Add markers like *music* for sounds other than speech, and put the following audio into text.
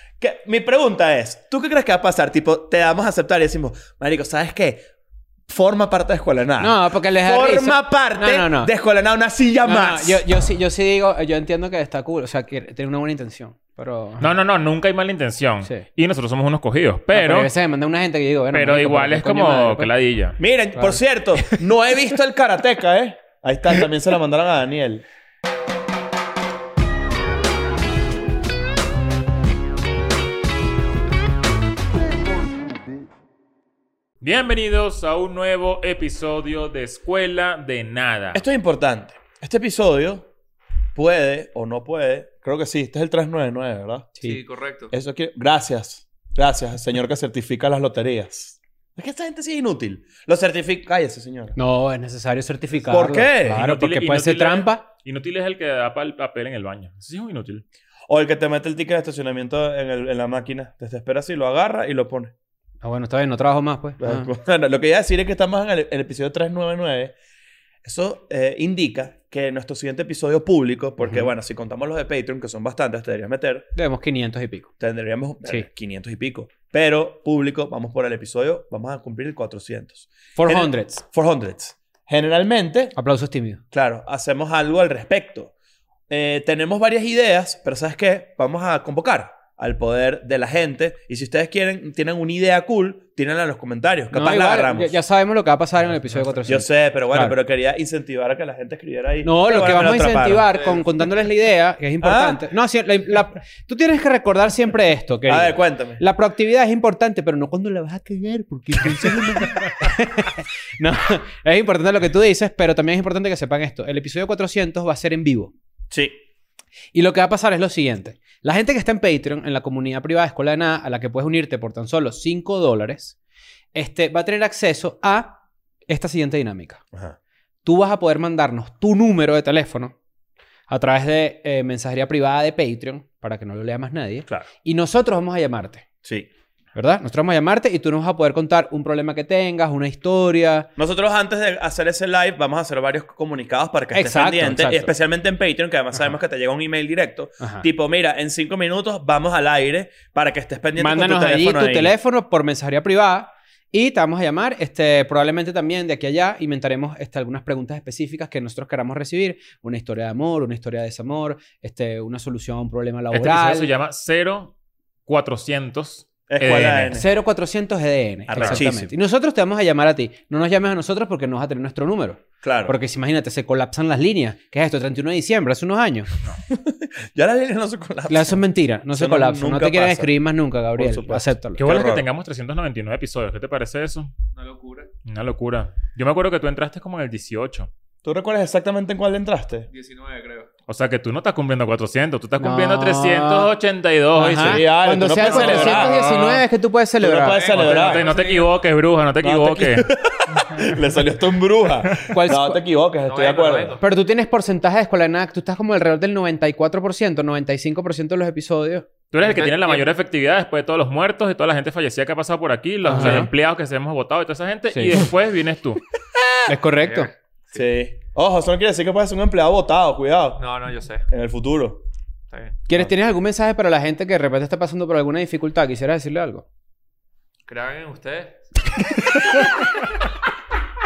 Que- mi pregunta es, ¿tú qué crees que va a pasar? Tipo, te damos a aceptar y decimos, marico, ¿sabes qué? Forma parte de Escuela de Nada. Ah. No, porque les da Forma risa. parte No, no, no. de Escuela de Nada, una silla No, no, más. yo, yo sí, yo sí digo, yo entiendo que está cool. O sea, que tiene una buena intención. Pero. No, no, no, nunca hay mala intención. Sí. Y nosotros somos unos cogidos. a Pero, veces me manda una gente que yo digo, bueno, pero marico, igual ¿qué es coño como madre, que pues? ladilla. Miren, por cierto, no he visto el Karateka, ¿eh? Ahí está, también se la mandaron a Daniel. Bienvenidos a un nuevo episodio de Escuela de Nada. Esto es importante. Este episodio puede o no puede. Creo que sí. Este es el 399, ¿verdad? Sí, correcto. Eso quiere... Gracias. Gracias, señor que certifica las loterías. Es que esta gente sí es inútil. Lo certifica... Cállese, señora. No, es necesario certificarlo. ¿Por qué? Claro, Inútil- porque puede inútil ser es- trampa. Inútil es el que da pal- papel en el baño. Ese sí es un inútil. O el que te mete el ticket de estacionamiento en, el- en la máquina. Te espera así, lo agarra y lo pone. Ah, bueno, está bien, no trabajo más, pues. Ah. *laughs* Bueno, lo que iba a decir es que estamos en el, el episodio 399. Eso eh, indica que nuestro siguiente episodio público, porque Ujú. bueno, si contamos los de Patreon, que son bastantes, te deberías meter, Debemos 500 y pico. tendríamos Sí. eh, 500 y pico. Pero público, vamos por el episodio, vamos a cumplir el 400. 400. 400. Generalmente, Aplausos tímidos. claro, hacemos algo al respecto. Eh, tenemos varias ideas, pero ¿sabes qué? Vamos a convocar al poder de la gente. Y si ustedes quieren, tienen una idea cool, tírenla en los comentarios. Capaz No, la igual, agarramos. Ya, ya sabemos lo que va a pasar en el episodio Yo 400. sé, pero bueno, Claro. pero quería incentivar a que la gente escribiera ahí. No, Pero lo que bueno, me atraparon. Eh. vamos a Ah. incentivar con contándoles la idea, que es importante. No, sí, la- la- tú tienes que recordar siempre esto, querido. A ver, cuéntame. La proactividad es importante, pero no cuando la vas a cagar, porque entonces no *laughs* No, es importante lo que tú dices, pero también es importante que sepan esto. El episodio 400 va a ser en vivo. Sí. Y lo que va a pasar es lo siguiente. La gente que está en Patreon, en la comunidad privada de Escuela de Nada, a la que puedes unirte por tan solo 5 dólares, este, va a tener acceso a esta siguiente dinámica Ajá. tú vas a poder mandarnos tu número de teléfono a través de eh, mensajería privada de Patreon, para que no lo lea más nadie. Claro. Y nosotros vamos a llamarte, Sí. ¿verdad? Nosotros vamos a llamarte y tú nos vas a poder contar un problema que tengas, una historia. Nosotros antes de hacer ese live vamos a hacer varios comunicados para que estés Exacto, pendiente, exacto. y especialmente en Patreon, que además Ajá. sabemos que te llega un email directo. Ajá. Tipo, mira, en cinco minutos vamos al aire para que estés pendiente Mándanos con tu allí teléfono. tu ahí. teléfono por mensajería privada y te vamos a llamar. Este, probablemente también de aquí a allá inventaremos este, algunas preguntas específicas que nosotros queramos recibir. Una historia de amor, una historia de desamor, este, una solución a un problema Este episodio se laboral. llama 0400. Escuela Eh, EDN. N. 0400 EDN. Arrachísimo. E Exactamente. Y nosotros te vamos a llamar a ti. No nos llames a nosotros porque no vas a tener nuestro número. Claro. Porque si imagínate, se colapsan las líneas. ¿Qué es esto? 31 de diciembre, hace unos años. Ya las líneas no se colapsan. Claro, Eso es mentira. No Eso se no- colapsan. No nunca te quieren pasa. escribir más nunca, Gabriel. Por supuesto. Acéptalo. Qué bueno Qué que horror. tengamos 399 episodios. ¿Qué te parece eso? Una locura. Una locura. Yo me acuerdo que tú entraste como en el 18. ¿Tú recuerdas exactamente en cuál entraste? 19, creo. O sea que tú no estás cumpliendo 400, tú estás No. cumpliendo 382. Ajá. dice. Sí, dale, Cuando "Ah, tú no sea puedes celebrar. 419 es que tú puedes celebrar. puedes No te, no te- no te equivoques, bruja, no te No te equivoques. *laughs* Le salió esto en bruja. *laughs* ¿Cuál- no te equivoques, estoy de vengo, no acuerdo. vengo. Pero tú tienes porcentaje de escuela de nada. Tú estás como alrededor del 94%, 95% de los episodios. Tú eres el que tiene la mayor efectividad después de todos los muertos y toda la gente fallecida que ha pasado por aquí, los, Ajá. los empleados que se hemos votado y toda esa gente. Sí. Y después vienes tú. Es correcto. Sí. Ojo, eso no quiere decir que puedes ser un empleado votado, cuidado. No, no, yo sé. En el futuro. Está bien. ¿Quieres, ¿Tienes algún mensaje para la gente que de repente está pasando por alguna dificultad? Quisiera decirle algo? Crean en ustedes.